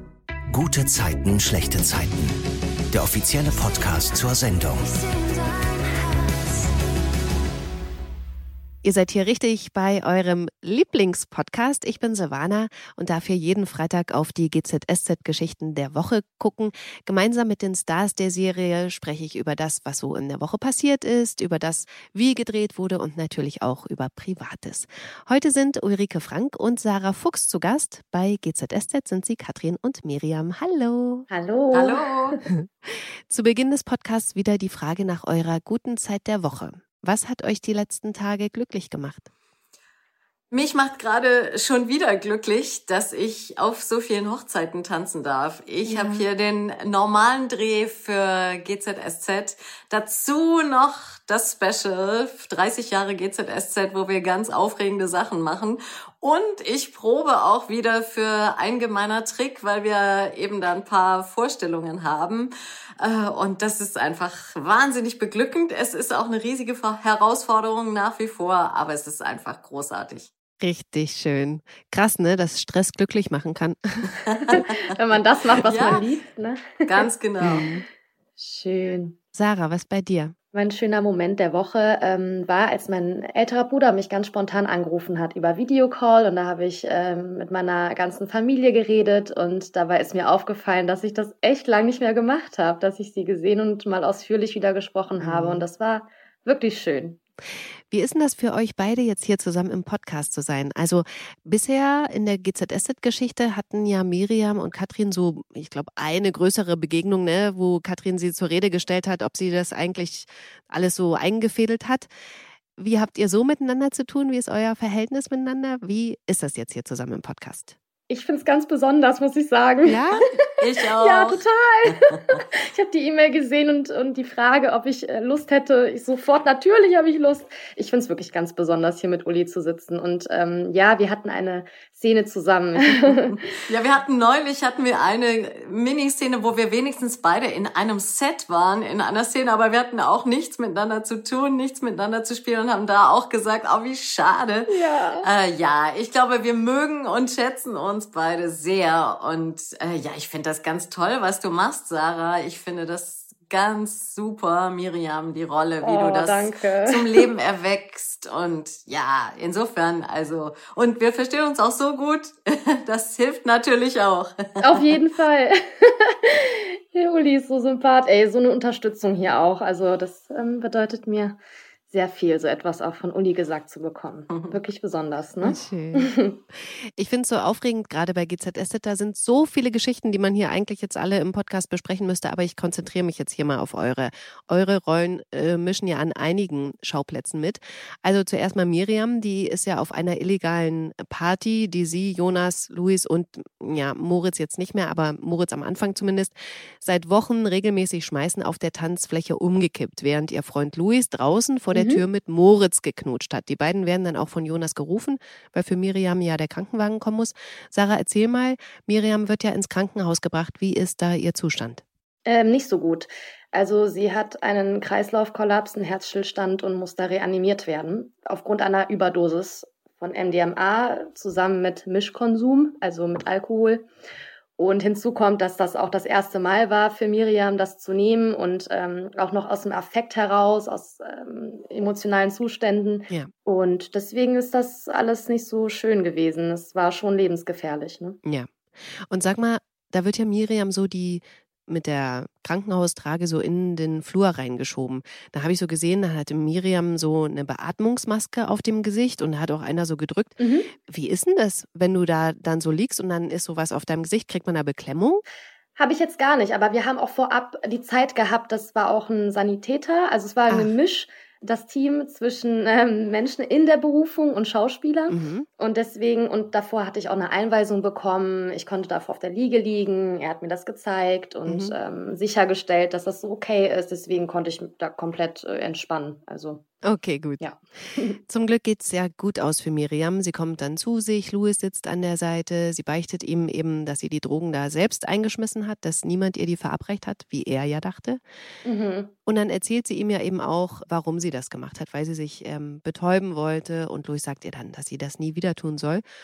Gute Zeiten, schlechte Zeiten. Der offizielle Podcast zur Sendung. Ihr seid hier richtig bei eurem Lieblingspodcast. Ich bin Silvana und darf hier jeden Freitag auf die GZSZ-Geschichten der Woche gucken. Gemeinsam mit den Stars der Serie spreche ich über das, was so in der Woche passiert ist, über das, wie gedreht wurde und natürlich auch über Privates. Heute sind Ulrike Frank und Sarah Fuchs zu Gast. Bei GZSZ sind sie Katrin und Miriam. Hallo. Hallo. Hallo. Zu Beginn des Podcasts wieder die Frage nach eurer guten Zeit der Woche. Was hat euch die letzten Tage glücklich gemacht? Mich macht gerade schon wieder glücklich, dass ich auf so vielen Hochzeiten tanzen darf. Ich ja. habe hier den normalen Dreh für GZSZ, dazu noch das Special 30 Jahre GZSZ, wo wir ganz aufregende Sachen machen und ich probe auch wieder für ein gemeiner Trick, weil wir eben da ein paar Vorstellungen haben. Äh, und das ist einfach wahnsinnig beglückend. Es ist auch eine riesige Herausforderung nach wie vor, aber es ist einfach großartig. Richtig schön. Krass, ne, dass Stress glücklich machen kann. Wenn man das macht, was ja, man liebt, ne? Ganz genau. Schön. Sarah, was bei dir? Mein schöner Moment der Woche ähm, war, als mein älterer Bruder mich ganz spontan angerufen hat über Videocall und da habe ich ähm, mit meiner ganzen Familie geredet und dabei ist mir aufgefallen, dass ich das echt lang nicht mehr gemacht habe, dass ich sie gesehen und mal ausführlich wieder gesprochen habe mhm. und das war wirklich schön. Wie ist denn das für euch beide jetzt hier zusammen im Podcast zu sein? Also bisher in der GZSZ-Geschichte hatten ja Miriam und Katrin so, ich glaube, eine größere Begegnung, ne, wo Katrin sie zur Rede gestellt hat, ob sie das eigentlich alles so eingefädelt hat. Wie habt ihr so miteinander zu tun? Wie ist euer Verhältnis miteinander? Wie ist das jetzt hier zusammen im Podcast? Ich finde es ganz besonders, muss ich sagen. Ja, ich auch. ja, total. ich habe die E-Mail gesehen und, und die Frage, ob ich äh, Lust hätte. Ich sofort, natürlich habe ich Lust. Ich finde es wirklich ganz besonders, hier mit Uli zu sitzen. Und ähm, ja, wir hatten eine Szene zusammen. ja, wir hatten neulich hatten wir eine Miniszene, wo wir wenigstens beide in einem Set waren, in einer Szene, aber wir hatten auch nichts miteinander zu tun, nichts miteinander zu spielen und haben da auch gesagt, oh, wie schade. Ja. Äh, ja, ich glaube, wir mögen und schätzen uns uns beide sehr. Und äh, ja, ich finde das ganz toll, was du machst, Sarah. Ich finde das ganz super, Miriam, die Rolle, wie oh, du das danke. zum Leben erwächst. Und ja, insofern, also, und wir verstehen uns auch so gut. Das hilft natürlich auch. Auf jeden Fall. Hey, Uli ist so sympath. Ey, so eine Unterstützung hier auch. Also, das ähm, bedeutet mir sehr viel, so etwas auch von Uli gesagt zu bekommen. Mhm. Wirklich besonders, ne? Schön. Ich finde es so aufregend, gerade bei GZSZ, da sind so viele Geschichten, die man hier eigentlich jetzt alle im Podcast besprechen müsste, aber ich konzentriere mich jetzt hier mal auf eure. Eure Rollen äh, mischen ja an einigen Schauplätzen mit. Also zuerst mal Miriam, die ist ja auf einer illegalen Party, die sie, Jonas, Luis und ja, Moritz jetzt nicht mehr, aber Moritz am Anfang zumindest, seit Wochen regelmäßig schmeißen auf der Tanzfläche umgekippt, während ihr Freund Luis draußen vor der der mhm. Tür mit Moritz geknutscht hat. Die beiden werden dann auch von Jonas gerufen, weil für Miriam ja der Krankenwagen kommen muss. Sarah, erzähl mal, Miriam wird ja ins Krankenhaus gebracht. Wie ist da ihr Zustand? Ähm, nicht so gut. Also sie hat einen Kreislaufkollaps, einen Herzstillstand und muss da reanimiert werden aufgrund einer Überdosis von MDMA zusammen mit Mischkonsum, also mit Alkohol. Und hinzu kommt, dass das auch das erste Mal war für Miriam, das zu nehmen und ähm, auch noch aus dem Affekt heraus, aus ähm, emotionalen Zuständen. Ja. Und deswegen ist das alles nicht so schön gewesen. Es war schon lebensgefährlich. Ne? Ja. Und sag mal, da wird ja Miriam so die mit der Krankenhaustrage so in den Flur reingeschoben. Da habe ich so gesehen, da hatte Miriam so eine Beatmungsmaske auf dem Gesicht und da hat auch einer so gedrückt. Mhm. Wie ist denn das, wenn du da dann so liegst und dann ist sowas auf deinem Gesicht? Kriegt man da Beklemmung? Habe ich jetzt gar nicht, aber wir haben auch vorab die Zeit gehabt, das war auch ein Sanitäter, also es war ein Ach. Gemisch das Team zwischen ähm, Menschen in der Berufung und Schauspielern. Mhm. Und deswegen, und davor hatte ich auch eine Einweisung bekommen. Ich konnte davor auf der Liege liegen. Er hat mir das gezeigt und mhm. ähm, sichergestellt, dass das so okay ist. Deswegen konnte ich da komplett äh, entspannen. Also Okay, gut. Ja. Zum Glück geht es ja gut aus für Miriam. Sie kommt dann zu sich, Louis sitzt an der Seite, sie beichtet ihm eben, dass sie die Drogen da selbst eingeschmissen hat, dass niemand ihr die verabreicht hat, wie er ja dachte. Mhm. Und dann erzählt sie ihm ja eben auch, warum sie das gemacht hat, weil sie sich ähm, betäuben wollte und Louis sagt ihr dann, dass sie das nie wieder tun soll.